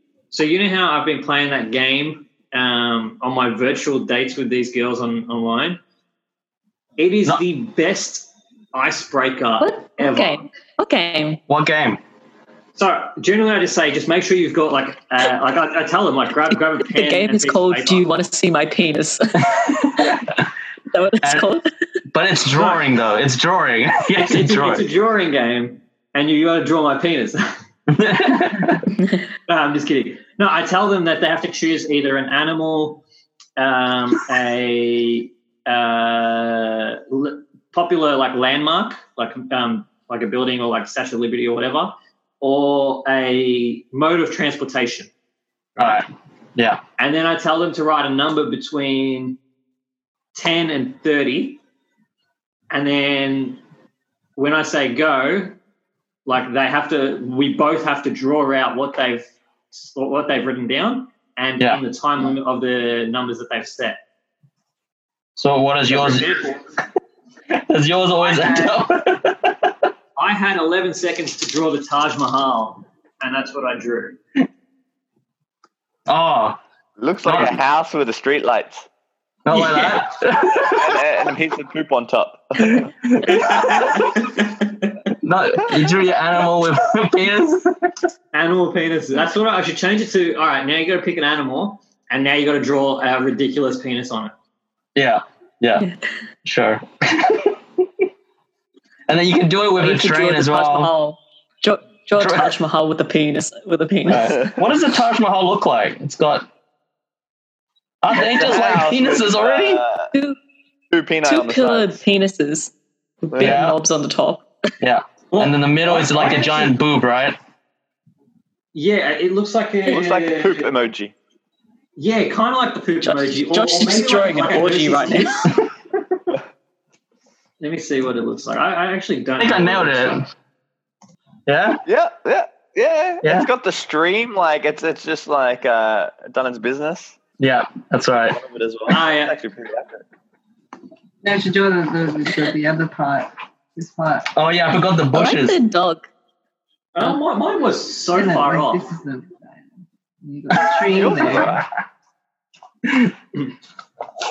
So you know how I've been playing that game um, on my virtual dates with these girls on online. It is No. the best icebreaker What? ever. Okay. Okay. What game? So generally, I just say just make sure you've got like uh, like I, I tell them like grab grab a pen. The game and is piece of called paper. Do You Want to See My Penis? Is that what it's Uh, called? But it's drawing though. It's drawing. yes, It's, it's it's, a, it's a drawing. drawing game, and you got to draw my penis. no, I'm just kidding. No, I tell them that they have to choose either an animal, um, a uh, l- popular like landmark, like um, like a building or like Statue of Liberty or whatever, or a mode of transportation. Right. Yeah. and then I tell them to write a number between 10 and 30. And then when I say go, like they have to, we both have to draw out what they've what they've written down and Yeah. in the time limit of the numbers that they've set. So what is So, for yours? example, Does yours always end up? I had 11 seconds to draw the Taj Mahal, and that's what I drew. oh, Looks like a Nice. house with the street lights not Yeah. like that. and, and a piece of poop on top. no, you drew your animal with penis. Animal penis. That's what I, I should change it to. All right, now you got to pick an animal, and now you got to draw a ridiculous penis on it. Yeah. Yeah. Sure. and then you can do it with I a need to draw train the as Taj well. Mahal. Draw, draw Draw- Taj Mahal with a penis. With a penis. Right. What does the Taj Mahal look like? It's got. Aren't they It's a just like house penises with, already? uh, Two, two peni two on the pillar sides. penises with big Yeah. knobs on the top. Yeah. Well, and then the middle is like a giant boob, right? Yeah, it looks like a It looks like a poop emoji. Yeah, kind of like the poop Josh- emoji. Josh is maybe drawing an a orgy Hershey's right now. kiss. Let me see what it looks like. I, I actually don't. I think I know what nailed looks like. it. Yeah? Yeah, yeah, yeah, Yeah. It's got the stream. Like it's it's just like uh, done its business. Yeah, that's right. Of it as well. Ah, yeah. It's actually pretty accurate. No, to do the, the, the, the other part. This part. Oh, yeah, I forgot the I like bushes. the dog. Oh, mine, mine was so Isn't it? far Like, off. This is the, you got the tree Yours is there. alright.